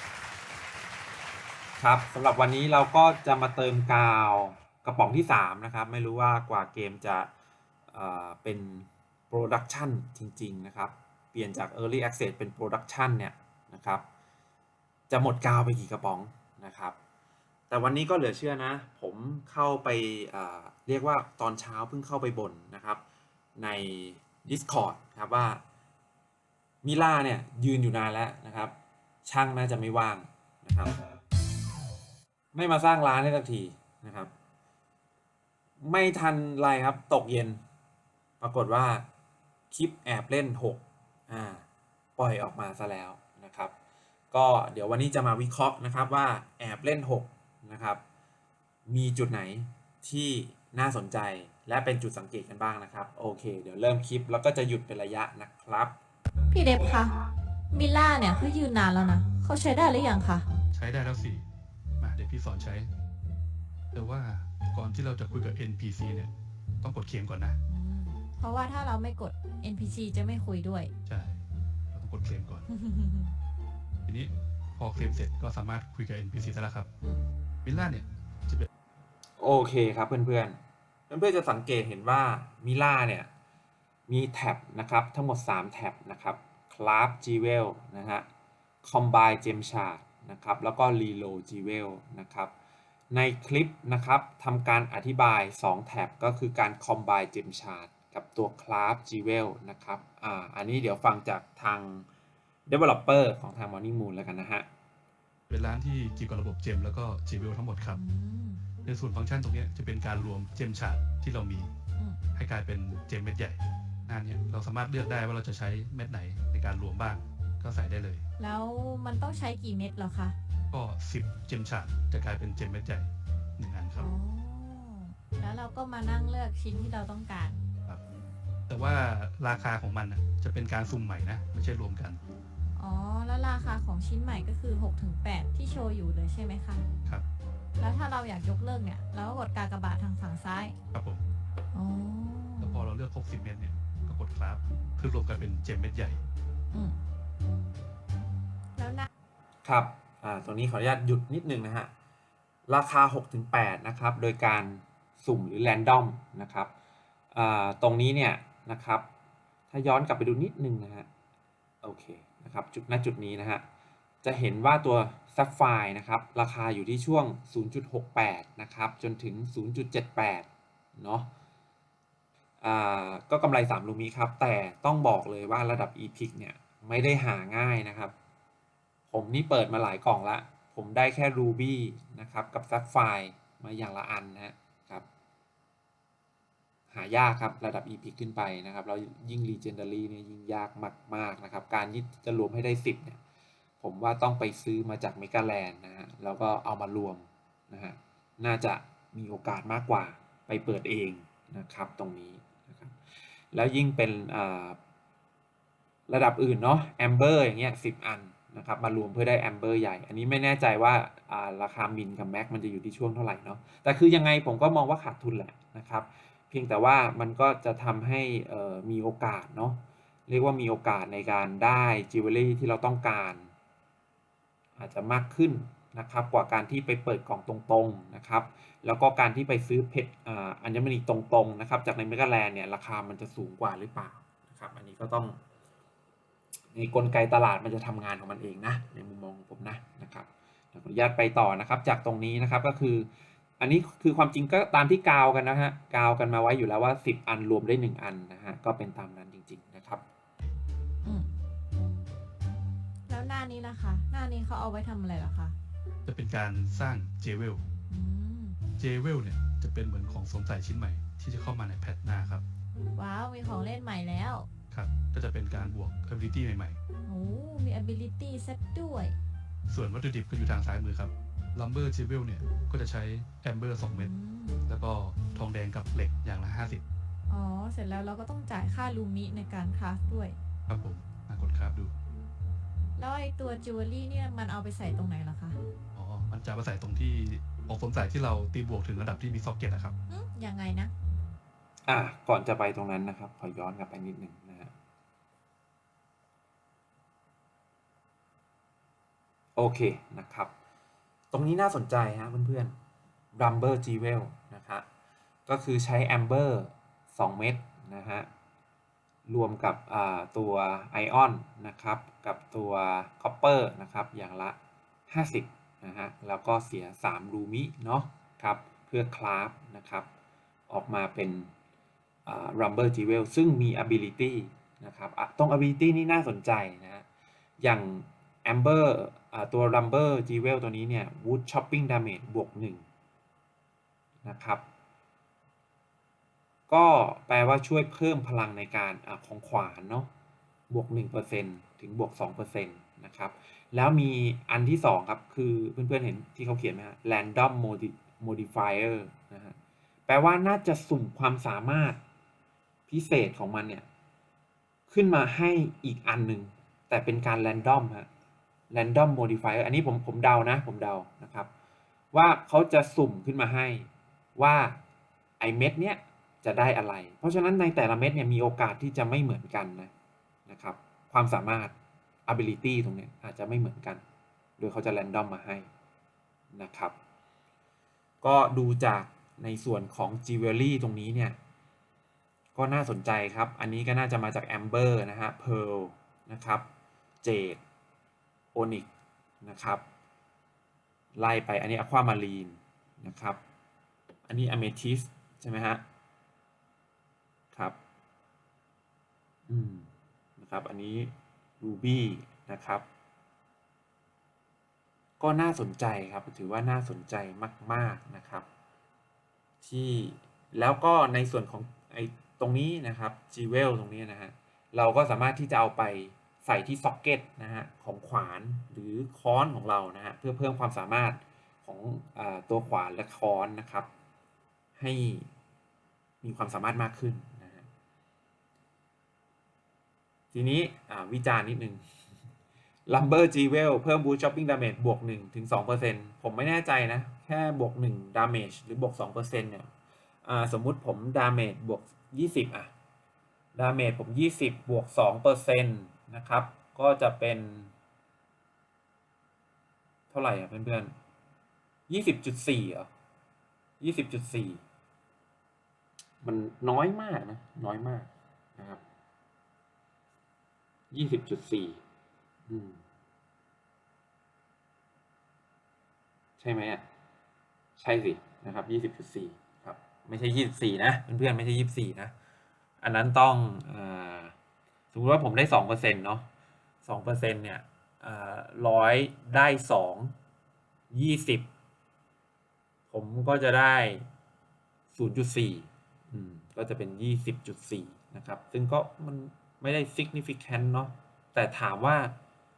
ครับสำหรับวันนี้เราก็จะมาเติมกาวกระป๋องที่ 3 นะครับ ไม่รู้ว่ากว่าเกมจะเเป็นโปรดักชันจริง ๆ นะครับ เปลี่ยนจาก Early Access เป็นโปรดักชันเนี่ยนะครับ จะหมดกาวไปกี่กระป๋องนะครับ แต่วันนี้ก็เหลือเชื่อนะ ผมเข้าไปอ เรียกว่าตอนเช้าเพิ่งเข้าไปบ่นนะครับใน Discord ครับว่ามิล่าเนี่ยยืนอยู่นานแล้วนะครับ ช่างน่าจะไม่ว่างนะครับ ไม่มาสร้างร้านให้สักทีนะครับ ไม่ทันไรครับตกเย็น ปรากฏว่าคลิปแอบเล่น6อ่าปล่อยออกมาซะแล้วนะครับ ก็เดี๋ยววันนี้จะมาวิเคราะห์นะครับว่าแอบเล่น6นะครับ มีจุดไหนที่ น่าสนใจและเป็นจุดสังเกตกันบ้างนะครับ โอเค เดี๋ยวเริ่มคลิปแล้วก็จะหยุดเป็นระยะนะครับ พี่เดฟคะมิล่าเนี่ยเขายืนนานแล้วนะเขาใช้ได้หรือยังคะใช้ได้แล้วสิมาเดี๋ยวพี่สอนใช้ แต่ว่าก่อนที่เราจะคุยกับ NPC เนี่ยต้องกดเคลมก่อนนะอืมเพราะว่าถ้าเราไม่กด NPC จะไม่คุยด้วย ใช่เราต้องกดเคลมก่อน ทีนี้พอเคลมเสร็จก็สามารถคุยกับ NPC ได้แล้วครับวิลล่าเนี่ยจะเป็น โอเคครับเพื่อนๆ เพื่อนๆจะสังเกตเห็นว่ามิล่าเนี่ยมีแท็บนะครับทั้งหมด 3 แท็บนะครับ Craft Jewel นะฮะ Combine Gem Shard นะครับแล้วก็ Reload Jewel นะครับในคลิปนะครับทำการอธิบาย 2 แท็บก็คือการ Combine Gem Shard กับตัว Craft Jewel นะครับอ่าอันนี้เดี๋ยวฟังจากทาง Developer ของทาง Morning Moon แล้วกันนะฮะเป็นร้านที่เกี่ยวกับระบบเจมแล้วก็ g w ทั้งหมดครับ ในส่วนฟังก์ชันตรงเนี้ยจะเป็นการรวมเจมชาร์ดที่เรามีอืมให้กลายเป็นเจมเม็ดใหญ่หน้าเนี้ยเราสามารถเลือกได้ว่าเราจะใช้เม็ดไหนในการรวมบ้างก็ใส่ได้เลย แล้วมันต้องใช้กี่เม็ดเหรอคะ ก็ 10 เจมชาร์ดจะกลายเป็นเจมเม็ดใหญ่หนึ่งอันครัอ๋บอแล้วเราก็มานั่งเลือกชิ้นที่เราต้องการครับแต่ว่าราคาของมันน่ะจะเป็นการสุ่มใหม่นะไม่ใช่รวมกันอ๋อแล้วราคาของชิ้นใหม่ก็คือ6-8ถึง8ที่โชว์อยู่เลยใช่ไหมคะครับ แล้วถ้าเราอยากยกเลิกเนี่ยเราก็กดกากบาททางฝั่งซ้ายครับผมอ๋อแล้วพอเราเลือก60เม็ดเนี่ยก็กดครับเพื่อรวมกันเป็นเจมเม็ดใหญ่ อืมแล้วนะครับ อ่า ตรงนี้ขออนุญาตหยุดนิดนึงนะฮะ ราคา 6-8 นะครับ โดยการสุ่มหรือแรนดอมนะครับ อ่า ตรงนี้เนี่ยนะครับ ถ้าย้อนกลับไปดูนิดนึงนะฮะ โอเคนะครับ จุดณจุดนี้นะฮะ จะเห็นว่าตัว Sapphire นะครับราคาอยู่ที่ช่วง 0.68 นะครับจนถึง 0.78 เนาะอ่าก็กำไร3ลูมิครับ แต่ต้องบอกเลยว่าระดับ EPIC เนี่ยไม่ได้หาง่ายนะครับ ผมนี่เปิดมาหลายกล่องละ ผมได้แค่ Ruby นะครับ กับ Sapphire มาอย่างละอันนะครับ หายากครับระดับ EPIC ขึ้นไปนะครับแล้วยิ่ง Legendary เนี่ยยิ่งยากมาก ๆ นะครับ การที่จะรวมให้ได้ 10 เนี่ย ผมว่าต้องไปซื้อมาจาก m e g a l a n d นะฮะแล้วก็เอามารวมนะฮะน่าจะมีโอกาสมากกว่าไปเปิดเองนะครับตรงนี้นะครับแล้วยิ่งเป็นระดับอื่นเนาะแอมเบอร์อย่างเงี้ยสิบอันนะครับมารวมเพื่อได้แอมเบอร์ใหญ่ อันนี้ไม่แน่ใจว่าราคามินกับแม็กมันจะอยู่ที่ช่วงเท่าไหร่เนาะแต่คือยังไงผมก็มองว่าขาดทุนแหละนะครับเพียงแต่ว่ามันก็จะทำให้มีโอกาสเนาะเรียกว่ามีโอกาสในการได้จิวเวลรี่ที่เราต้องการ อาจจะมากขึ้นนะครับกว่าการที่ไปเปิดกล่องตรงๆนะครับ แล้วก็การที่ไปซื้อเพชรอัญมณีตรงๆนะครับ จากในเมกาแลนเนี่ยราคามันจะสูงกว่าหรือเปล่านะครับ อันนี้ก็ต้องในกลไกตลาดมันจะทำงานของมันเองนะในมุมมองของผมนะนะครับขออนุญาตไปต่อนะครับจากตรงนี้นะครับก็คือ อันนี้คือความจริงก็ตามที่กาวกันนะฮะกาวกันมาไว้อยู่แล้วว่า 10 อันรวมได้ 1 อันนะฮะก็เป็นตามนั้นจริง ๆนะครับ อืม หน้านี้ล่ะคะ หน้านี้เขาเอาไว้ทำอะไรเหรอคะจะเป็นการสร้างเจเวลอืมเจเวลเนี่ยจะเป็นเหมือนของสวมใส่ชิ้นใหม่ที่จะเข้ามาในแพทหน้าครับว้าวมีของเล่นใหม่แล้วครับ ก็จะเป็นการบวก ability ใหม่โอ้มี ability เซตด้วยๆ ส่วนวัตถุดิบก็อยู่ทางซ้ายมือครับ lumber jewel เนี่ยก็จะใช้ amber 2 เม็ดอืมแล้วก็ทองแดงกับเหล็กอย่างละ 50 อ๋อ เสร็จแล้วเราก็ต้องจ่ายค่าลูมิในการคราฟด้วย ครับผมมากดครับดู แล้วไอ้ตัวจิวเวลรี่เนี่ยมันเอาไปใส่ตรงไหนเหรอคะอ๋อ มันจะมาใส่ตรงที่ของสวมใส่ที่เราตีบวกถึงระดับที่มีซ็อกเก็ตนะครับ อืมยังไงนะ อะก่อนจะไปตรงนั้นนะครับ ขอย้อนกลับไปนิดหนึ่งนะฮะโอเคนะครับ ตรงนี้น่าสนใจฮะเพื่อนๆ Rumber Jewel นะครับก็คือใช้ Amber 2 เม็ดนะฮะ รวมกับตัวไอออนนะครับกับตัว Copper นะครับอย่างละ 50นะฮะแล้วก็เสีย 3 รูมิเนาะครับเพื่อคลาฟนะครับออกมาเป็นอ่า Rumble Jewel ซึ่งมี ability นะครับตรง ability นี่น่าสนใจนะฮะอย่าง Amber อ่าตัว Rumble Jewel ตัวนี้เนี่ย Wood Chopping Damage บวก1นะครับ ก็แปลว่าช่วยเพิ่มพลังในการอของขวานเนาะบวก 1%ถึงบวก 2%นะครับแล้วมีอันที่ 2 ครับ คือเพื่อนๆเห็นที่เขาเขียนไหมฮะ random modi- modifier นะฮะแปลว่าน่าจะสุ่มความสามารถพิเศษของมันเนี่ย ขึ้นมาให้อีกอันหนึ่งแต่เป็นการ random ฮะ random modifier อันนี้ผมผมเดานะ ผมเดานะครับ ว่าเขาจะสุ่มขึ้นมาให้ว่าไอเม็ดเนี้ย จะได้อะไร เพราะฉะนั้นในแต่ละเม็ดเนี่ยมีโอกาสที่จะไม่เหมือนกันนะนะครับ ความสามารถ ability ตรงนี้อาจจะไม่เหมือนกัน โดยเขาจะ random มาให้นะครับ ก็ดูจากในส่วนของ jewelry ตรงนี้เนี่ย ก็น่าสนใจครับ อันนี้ก็น่าจะมาจาก amber นะฮะ pearl นะครับ jade onyx นะครับไล่ไปอันนี้ aquamarine นะครับ อันนี้ amethyst ใช่ไหมฮะ ครับ อืม นะครับ อันนี้ ruby นะครับ ก็น่าสนใจครับ ถือว่าน่าสนใจมาก ๆ นะครับ ที่แล้วก็ในส่วนของไอ้ตรงนี้นะครับ jewel ตรงนี้นะฮะ เราก็สามารถที่จะเอาไปใส่ที่ซ็อกเก็ตนะฮะของขวานหรือค้อนของเรานะฮะเพื่อเพิ่มความสามารถของอตัวขวานและค้อนนะครับ ให้มีความสามารถมากขึ้นนะฮะ ทีนี้วิจารณ์นิดนึง Lumber Jewel เพิ่ม Boost Shopping Damage บวก1ถึง2%ผมไม่แน่ใจนะ แค่บวก 1 Damage หรือบวก 2%เนี่ยสมมุติผม Damage บวก 20 อะ Damage ผม 20 บวก 2%นะครับ ก็จะเป็น เท่าไหร่อะเพื่อนๆ20.4เหรอ20.4 มันน้อยมากนะ น้อยมากนะครับ ยี่สิบจุดสี่อืมใช่ไหมอะ ใช่สินะครับยี่สิบจุดสี่ครับ ไม่ใช่ยี่สิบสี่นะเพื่อนๆไม่ใช่ยี่สิบสี่นะ อันนั้นต้องอาสมมติว่าผมได้สองเปอร์เซ็นต์เนาะสองเปอร์เซ็นต์เนี่ยร้อยได้สองยี่สิบผมก็จะได้ศูนย์จุดสี่อืมก็จะเป็นยี่สิบจุดสี่นะครับ ซึ่งก็มัน ไม่ได้ significant เนาะแต่ถามว่า